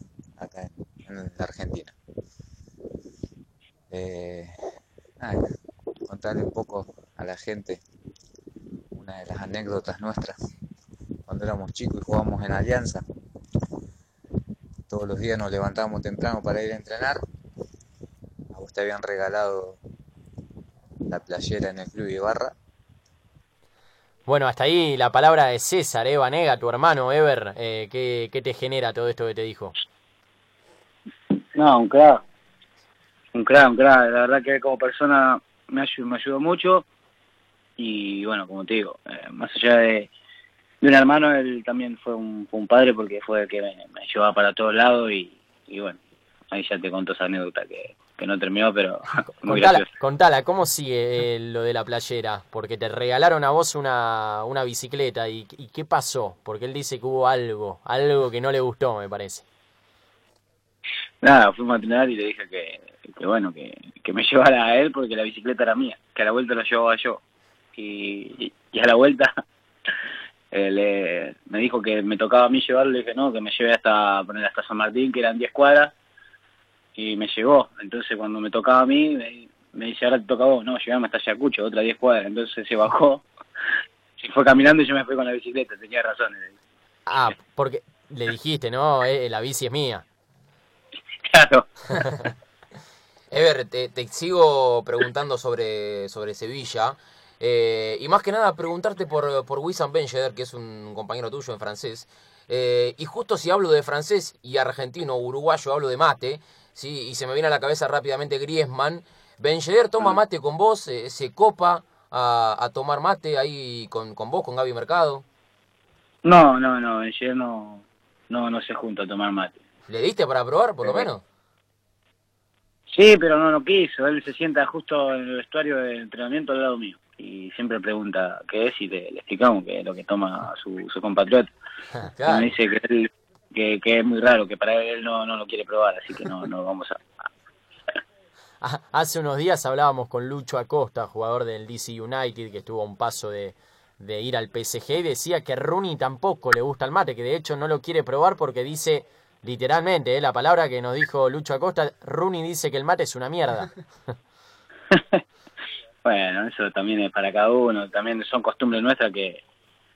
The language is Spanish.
acá en, la Argentina. Eh, contarle un poco a la gente una de las anécdotas nuestras cuando éramos chicos y jugábamos en Alianza todos los días nos levantamos temprano para ir a entrenar. A vos te habían regalado la playera en el club Ibarra. Bueno, hasta ahí la palabra de César, Eva Nega, tu hermano Ever. Eh, ¿qué, te genera todo esto que te dijo? No, un crack. Un crack, un crack. La verdad que como persona me ayudó, me ayudó mucho. Y bueno, como te digo, eh, más allá de, de un hermano, él también fue un, padre porque fue el que me, llevaba para todos lados y, bueno, ahí ya te conto esa anécdota que, no terminó, pero muy contala, contala, ¿cómo sigue lo de la playera? Porque te regalaron a vos una, una bicicleta y, ¿qué pasó? Porque él dice que hubo algo, algo que no le gustó, me parece. Nada, fuimos a entrenar y le dije que, que bueno, que, que me llevara a él porque la bicicleta era mía, que a la vuelta la llevaba yo. y a la vuelta eh, me dijo que me tocaba a mí llevarlo, le dije no, que me lleve hasta poner hasta San Martín, que eran 10 cuadras, y me llevó. Entonces cuando me tocaba a mí, me, dice, ahora te toca a vos, no, llegame hasta Ayacucho, otra 10 cuadras. Entonces se bajó, se fue caminando y yo me fui con la bicicleta, tenía razón. Ah, porque le dijiste, no, eh, la bici es mía. Claro. Ever, te, te, sigo preguntando sobre, sobre Sevilla. Eh, y más que nada preguntarte por, por Wissam Ben que es un compañero tuyo en francés. Eh, y justo si hablo de francés y argentino uruguayo, hablo de mate, ¿sí? y se me viene a la cabeza rápidamente Griezmann. Ben toma mate con vos, eh, se copa a, tomar mate ahí con, con vos, con Gaby Mercado. No, no, no, Ben no, no, no se junta a tomar mate. ¿Le diste para probar, por lo menos? Sí, pero no, no quiso. Él se sienta justo en el vestuario de entrenamiento al lado mío y siempre pregunta qué es y le, explicamos que es lo que toma su, su compatriota. Me dice que, que, que, es muy raro, que para él no, no lo quiere probar, así que no, no vamos a... Hace unos días hablábamos con Lucho Acosta, jugador del DC United, que estuvo a un paso de, de ir al PSG, y decía que Rooney tampoco le gusta el mate, que de hecho no lo quiere probar porque dice, literalmente, eh, la palabra que nos dijo Lucho Acosta, Rooney dice que el mate es una mierda. Bueno, eso también es para cada uno, también son costumbres nuestras que,